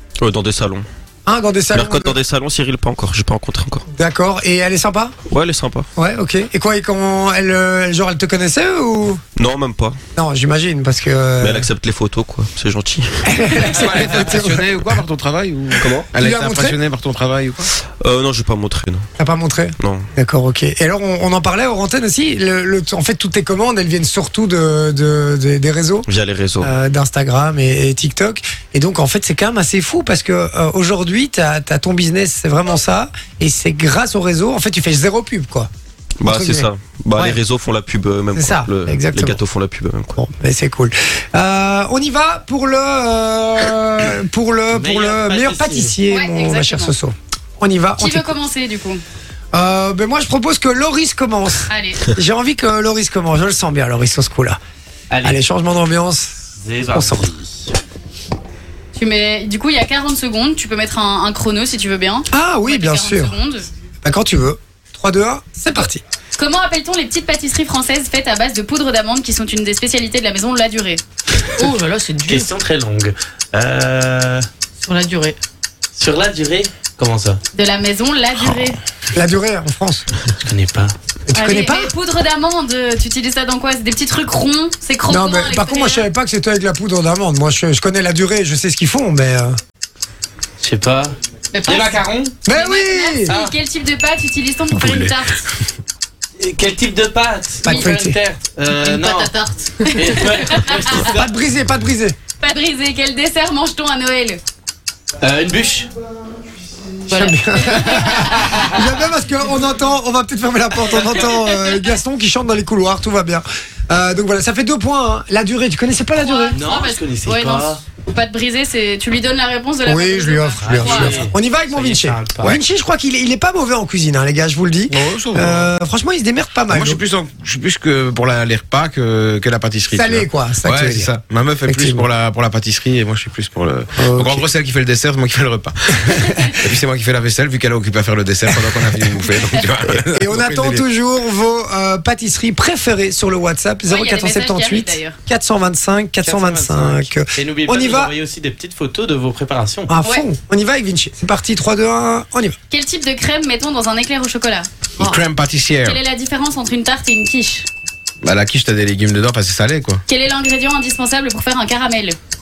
Euh, dans des salons. Hein, dans des salons Mercotte dans des salons, Cyril pas encore, j'ai pas rencontré encore. D'accord, et elle est sympa Ouais, elle est sympa. Ouais, ok. Et quoi, et comment elle, euh, genre, elle te connaissait ou Non, même pas. Non, j'imagine, parce que. euh, Mais elle accepte les photos, quoi. C'est gentil. Elle a été impressionnée ou quoi par ton travail ou... Comment Elle Tu a lui as été montré impressionnée par ton travail ou quoi euh, Non, je vais pas montrer, non. T'as pas montré Non. D'accord, ok. Et alors, on, on en parlait aux antennes aussi. Le, le- en fait, toutes tes commandes, elles viennent surtout de, de- de- des réseaux. Via les réseaux. euh, d'Instagram et, et TikTok et donc en fait c'est quand même assez fou parce que euh, aujourd'hui t'as as ton business c'est vraiment ça et c'est grâce au réseau en fait tu fais zéro pub quoi bah, entre c'est ça. Bah, Ouais. les réseaux font la pub eux-mêmes. C'est quoi. ça, Le- exactement. Les gâteaux font la pub eux-mêmes, quoi. bon mais c'est cool Euh, on y va pour le euh, pour le pour le Meilleur meilleur pâtissier Ouais, mon ma chère exactement. Soso on y va on Qui veut t'écoute. commencer du coup Euh, ben moi je propose que Loris commence Allez. J'ai envie que Loris commence. Je le sens bien, Loris, sur ce coup-là. Allez, changement d'ambiance. c'est On sort. Tu mets, du coup, il y a 40 secondes. Tu peux mettre un, un chrono si tu veux bien. Ah oui, Ouais, bien 40 sûr. secondes. Bah, quand tu veux. 3, 2, 1, c'est parti. Comment appelle-t-on les petites pâtisseries françaises faites à base de poudre d'amande qui sont une des spécialités de la maison La Durée Oh là là, c'est dur Question très longue. Euh, sur la durée. sur la durée, comment ça De la maison La Durée. La durée en France. Je connais pas. Mais Oh, tu Allez, connais pas mais poudre d'amande, tu utilises ça dans quoi C'est des petits trucs ronds C'est croquant Non, mais à par contre, moi je savais hein. pas que c'était avec la poudre d'amande. Moi je, je connais la durée, je sais ce qu'ils font, mais. euh, Je sais pas. Les macarons Mais l'extérieur. oui Merci. Quel type de pâte utilise-t-on pour faire une tarte Quel type de pâte Pâte feuilletée. terre. Euh, Une non. pâte à tarte. Mais- ouais, je dis Pas ça. de brisé, pas de brisé. Pas brisé, quel dessert mange-t-on à Noël Euh, une bûche. Voilà. J'aime bien parce qu'on entend, on va peut-être fermer la porte, on entend euh, Gaston qui chante dans les couloirs, tout va bien. Euh, donc voilà, ça fait deux points. hein. La durée, tu connaissais pas la durée Trois, trois, Non, Ah, parce- je connaissais ouais, pas. non. Pas de brisé, c'est tu lui donnes la réponse de la Oui, je lui offre. Je lui offre, je lui offre. Ouais. On y va avec mon Ça y est, Vinci. ça parle pas. Vinci, je crois qu'il est, il est pas mauvais en cuisine, hein, les gars, je vous le dis. Oh, ça va. Euh, franchement, il se démerde pas mal. Moi, je suis Donc, plus, en- je suis plus que pour la, les repas que, que la pâtisserie. tu Salé, vois. quoi. ça que tu veux Ouais, c'est dire. ça. Ma meuf est plus Effectivement. pour la, pour la pâtisserie et moi je suis plus pour le. Ok. Donc en gros, c'est elle qui fait le dessert, c'est moi qui fais le repas. et puis c'est moi qui fais la vaisselle vu qu'elle est occupée à faire le dessert pendant qu'on a fini de bouffer. donc, tu vois. Et on Donc, attend les- toujours vos euh, pâtisseries préférées sur le WhatsApp Ouais, il y a des messages qui arrivent, 0478 d'ailleurs. 425 425. Et n'oubliez On pas y de nous va. Ah. envoyer aussi des petites photos de vos préparations. À fond, on y va avec Vinci. C'est parti, 3, 2, 1, on y va. Quel type de crème mettons dans un éclair au chocolat Une crème Quelle pâtissière. est la différence entre une tarte et une quiche Bah, la quiche, t'as des légumes dedans parce que c'est salé quoi. Quel est l'ingrédient indispensable pour faire un caramel